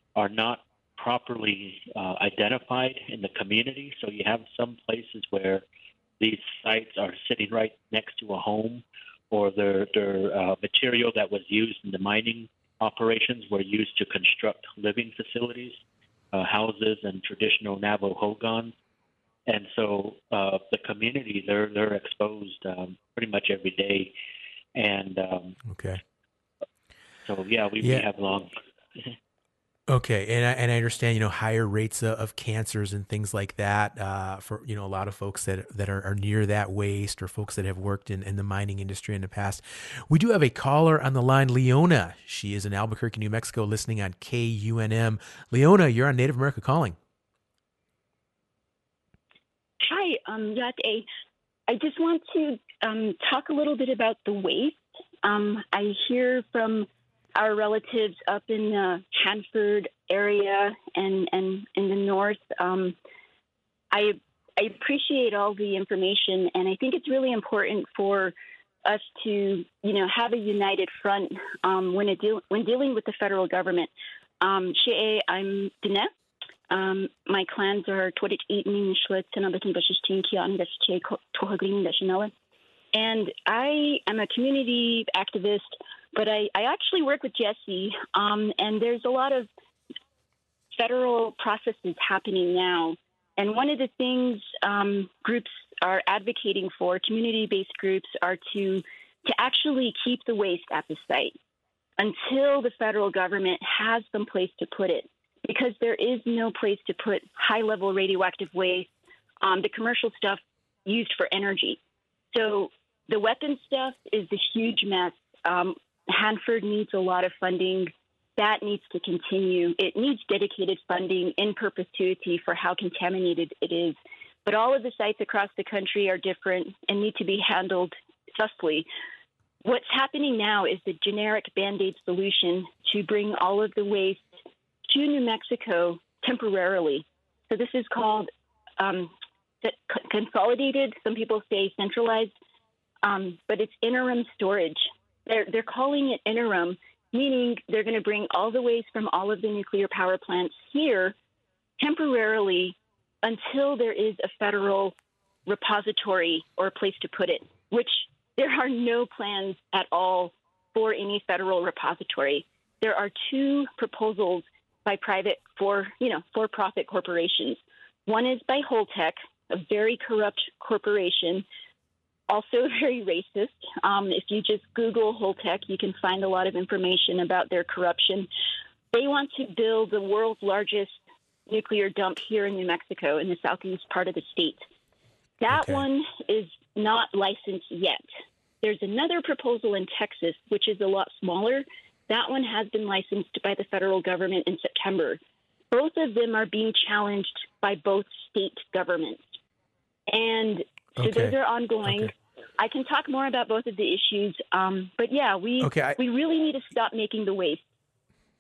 are not properly uh, identified in the community. So you have some places where these sites are sitting right next to a home, or their their uh, material that was used in the mining operations were used to construct living facilities uh, houses and traditional Navajo hogans. And so uh, the community they're they're exposed um, pretty much every day, and um, okay. So yeah, we, yeah. we have long. Okay, and I, and I understand you know higher rates of, cancers and things like that uh, for you know a lot of folks that that are, are, near that waste or folks that have worked in, in the mining industry in the past. We do have a caller on the line, Leona. She is in Albuquerque, New Mexico, listening on KUNM. Leona, you're on Native America Calling. Hi, um, Yate. I just want to um, talk a little bit about the waste. Um, I hear from our relatives up in the Hanford area and, and in the north. Um, I I appreciate all the information, and I think it's really important for us to, you know, have a united front um, when deal, when dealing with the federal government. Um, I'm Dine. Um, my clans are Twadich Eating, Schlitz, and Abatin Bashishtin Kian, And I am a community activist but I, I actually work with Jesse, um, and there's a lot of federal processes happening now. And one of the things um, groups are advocating for, community-based groups, are to to actually keep the waste at the site until the federal government has some place to put it, because there is no place to put high-level radioactive waste, um, the commercial stuff used for energy. So the weapon stuff is a huge mess. Um, Hanford needs a lot of funding. That needs to continue. It needs dedicated funding in perpetuity for how contaminated it is. But all of the sites across the country are different and need to be handled justly. What's happening now is the generic band aid solution to bring all of the waste to New Mexico temporarily. So this is called um, consolidated. Some people say centralized, um, but it's interim storage. They're, they're calling it interim, meaning they're going to bring all the waste from all of the nuclear power plants here temporarily until there is a federal repository or a place to put it, which there are no plans at all for any federal repository. There are two proposals by private for, you know, for-profit corporations. One is by Holtec, a very corrupt corporation also very racist. Um, if you just Google Holtec, you can find a lot of information about their corruption. They want to build the world's largest nuclear dump here in New Mexico, in the southeast part of the state. That okay. one is not licensed yet. There's another proposal in Texas, which is a lot smaller. That one has been licensed by the federal government in September. Both of them are being challenged by both state governments. And so Okay. those are ongoing. Okay. I can talk more about both of the issues, um, but yeah, we Okay, I- we really need to stop making the waste.